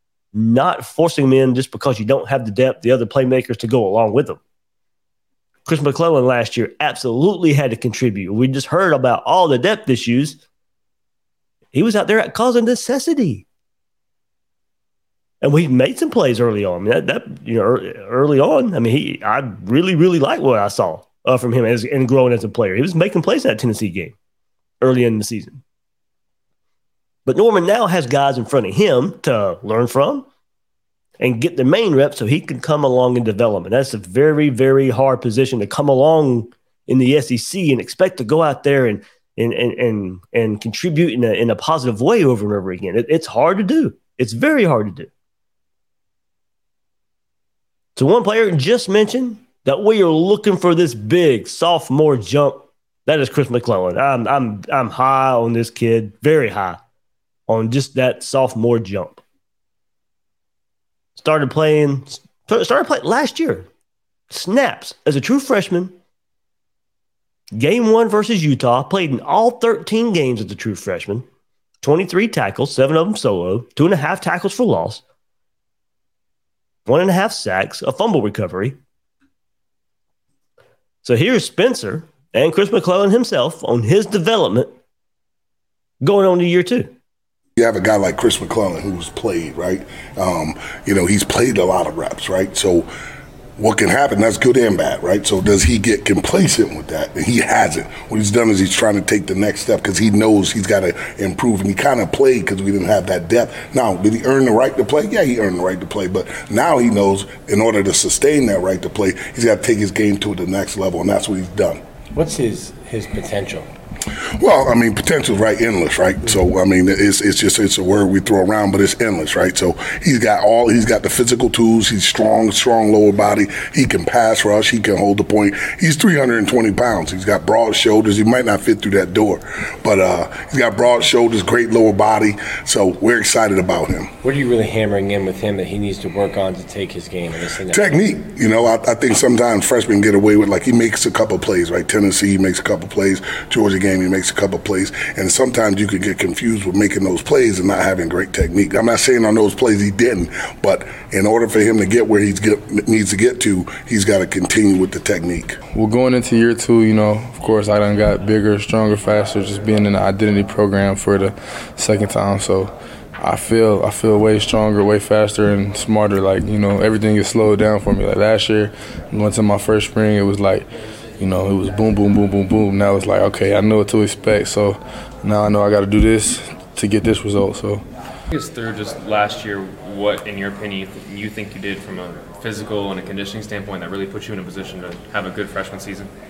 not forcing them in just because you don't have the depth, the other playmakers to go along with them. Chris McClellan last year absolutely had to contribute. We just heard about all the depth issues. He was out there at cause of necessity. And we made some plays early on. I mean, that, that, you know, early on, I mean, he, I really, really liked what I saw uh, from him as and growing as a player. He was making plays in that Tennessee game early in the season. But Norman now has guys in front of him to learn from and get the main rep so he can come along in development. That's a very, very hard position to come along in the SEC and expect to go out there and and and and, and contribute in a, in a positive way over and over again. It, it's hard to do. It's very hard to do. So one player just mentioned that we are looking for this big sophomore jump. That is Chris McClellan. I'm I'm I'm high on this kid, very high on just that sophomore jump. Started playing, started playing last year. Snaps as a true freshman. Game one versus Utah, played in all 13 games as a true freshman. 23 tackles, seven of them solo, two and a half tackles for loss, one and a half sacks, a fumble recovery. So here's Spencer and Chris McClellan himself on his development going on to year two. You have a guy like Chris McClellan who's played, right? Um, you know, he's played a lot of reps, right? So what can happen, that's good and bad, right? So does he get complacent with that? And he hasn't. What he's done is he's trying to take the next step because he knows he's got to improve. And he kind of played because we didn't have that depth. Now, did he earn the right to play? Yeah, he earned the right to play. But now he knows in order to sustain that right to play, he's got to take his game to the next level. And that's what he's done. What's his, his potential? Well, I mean, potential right endless, right? So I mean, it's it's just it's a word we throw around, but it's endless, right? So he's got all he's got the physical tools. He's strong, strong lower body. He can pass rush. He can hold the point. He's 320 pounds. He's got broad shoulders. He might not fit through that door, but uh, he's got broad shoulders, great lower body. So we're excited about him. What are you really hammering in with him that he needs to work on to take his game? Technique. You know, I, I think sometimes freshmen get away with like he makes a couple plays, right? Tennessee makes a couple plays. Georgia game game, he makes a couple plays, and sometimes you can get confused with making those plays and not having great technique. I'm not saying on those plays he didn't, but in order for him to get where he needs to get to, he's got to continue with the technique. Well, going into year two, you know, of course, I done got bigger, stronger, faster, just being in the identity program for the second time. So I feel I feel way stronger, way faster, and smarter. Like you know, everything is slowed down for me. Like last year, once in my first spring, it was like you know, it was boom, boom, boom, boom, boom. Now it's like, okay, I know what to expect. So now I know I got to do this to get this result. So. Is through just last year, what, in your opinion, you think you did from a physical and a conditioning standpoint that really put you in a position to have a good freshman season?